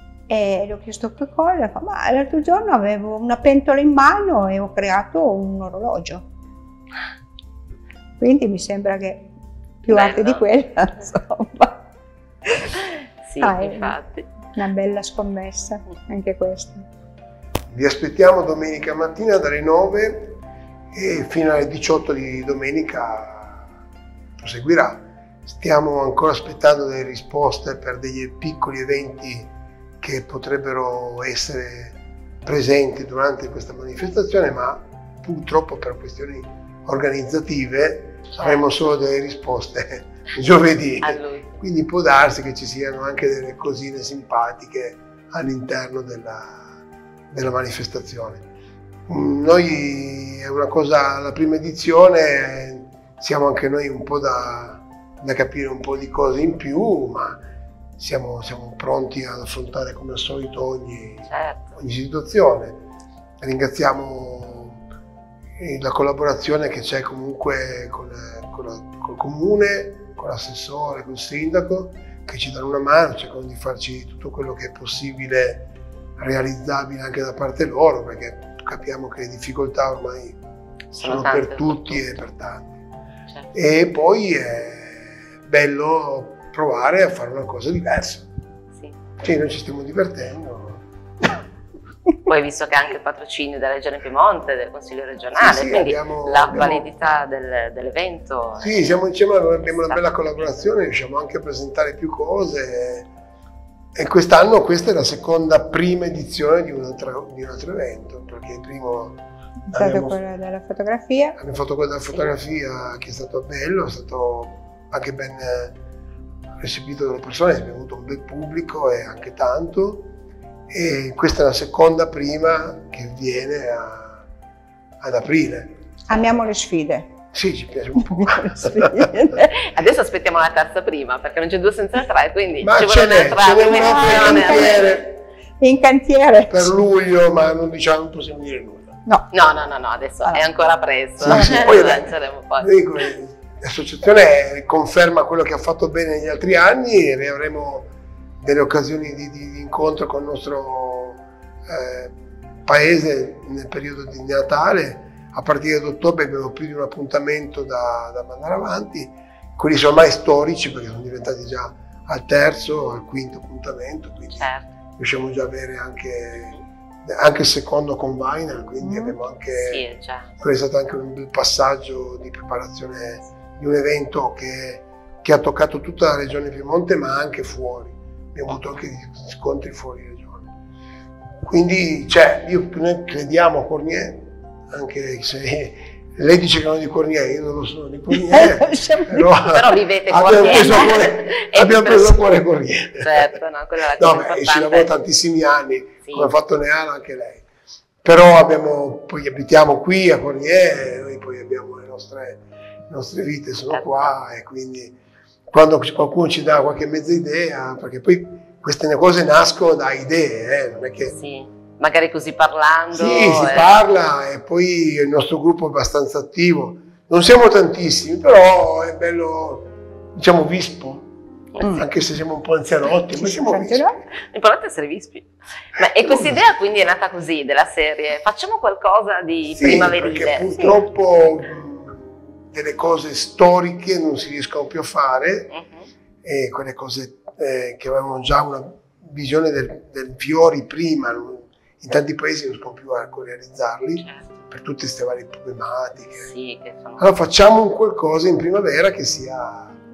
e gli ho chiesto che cosa, fa, ma l'altro giorno avevo una pentola in mano e ho creato un orologio. Quindi mi sembra che più Bello. arte di quella, insomma. Sì, Ah, infatti. Una bella scommessa, anche questa. Vi aspettiamo domenica mattina dalle 9 e fino alle 18 di domenica proseguirà. Stiamo ancora aspettando delle risposte per degli piccoli eventi che potrebbero essere presenti durante questa manifestazione, ma purtroppo per questioni organizzative avremo solo delle risposte giovedì. Quindi può darsi che ci siano anche delle cosine simpatiche all'interno della, della manifestazione. Noi è una cosa, la prima edizione, siamo anche noi un po' da, da capire un po' di cose in più, ma siamo, siamo pronti ad affrontare come al solito ogni, Certo. ogni situazione. Ringraziamo eh, la collaborazione che c'è comunque con, con la- col comune, con l'assessore, con il sindaco, che ci danno una mano, cercano di farci tutto quello che è possibile realizzabile anche da parte loro, perché capiamo che le difficoltà ormai sono tante per tutti e per tanti. Certo. E poi è bello provare a fare una cosa diversa. Sì, Sì, noi ci stiamo divertendo. Poi visto che anche il patrocinio della Regione Piemonte, del Consiglio regionale, Sì, sì, quindi abbiamo- la abbiamo- validità del- dell'evento. Sì, siamo insieme, abbiamo una bella collaborazione, riusciamo anche a presentare più cose. E quest'anno questa è la seconda prima edizione di un altro, di un altro evento, perché il primo È stata abbiamo, quella della fotografia. abbiamo fatto quella fotografia che è stato bello, è stato anche ben eh, recepito dalle persone, abbiamo avuto un bel pubblico e anche tanto. E questa è la seconda prima che viene a- ad aprile. Amiamo le sfide. Sì, ci piace un po'. Adesso aspettiamo la terza prima, perché non c'è due senza il tre, quindi Ma ci vuole un'altra n'è un'altra in cantiere In cantiere. per luglio, ma non diciamo, non possiamo dire nulla. No, No, no, no, no, adesso Ah. è ancora presto. Sì, sì, poi, poi. Dico, L'associazione conferma quello che ha fatto bene negli altri anni e avremo delle occasioni di, di- di incontro con il nostro eh, paese nel periodo di Natale. A partire da ottobre abbiamo più di un appuntamento da, da mandare avanti. Quelli sono ormai storici perché sono diventati già al terzo, al quinto appuntamento, quindi Certo, riusciamo già ad avere anche, anche il secondo combiner, quindi Mm. abbiamo anche sì, già. quello è stato anche un bel passaggio di preparazione di un evento che, che ha toccato tutta la regione Piemonte ma anche fuori. Abbiamo avuto anche scontri fuori regione. Quindi cioè, io, noi crediamo a Cornier, anche se lei dice che non è di Cornier, io non lo sono di Cornier, però, Però vivete abbiamo preso a cuore, E abbiamo preso a cuore Cornier. Certo, no, quella è la No, cosa beh, ci lavoro tantissimi anni, Sì. come ha fatto Neana anche lei. Però abbiamo, poi abitiamo qui a Cornier, noi poi abbiamo le nostre, le nostre vite, sono Certo. qua e quindi quando qualcuno ci dà qualche mezza idea, perché poi queste cose nascono da idee, eh, non è che... Sì, magari così parlando. Sì, si eh, parla e poi il nostro gruppo è abbastanza attivo. Non siamo tantissimi, però è bello, diciamo, vispo, Mm. anche se siamo un po' anzianotti, ma Sì, siamo sì, vispi. L'importante è essere vispi. Ma, e questa idea quindi è nata così, della serie, facciamo qualcosa di Sì, primaverile. perché purtroppo mh, delle cose storiche non si riescono più a fare Mhm, e quelle cose eh, che avevano già una visione del, del fiori prima, non- in tanti paesi non riescono più a realizzarli certo. per tutte queste varie problematiche. Sì, che sono... Allora facciamo un qualcosa in primavera che sia...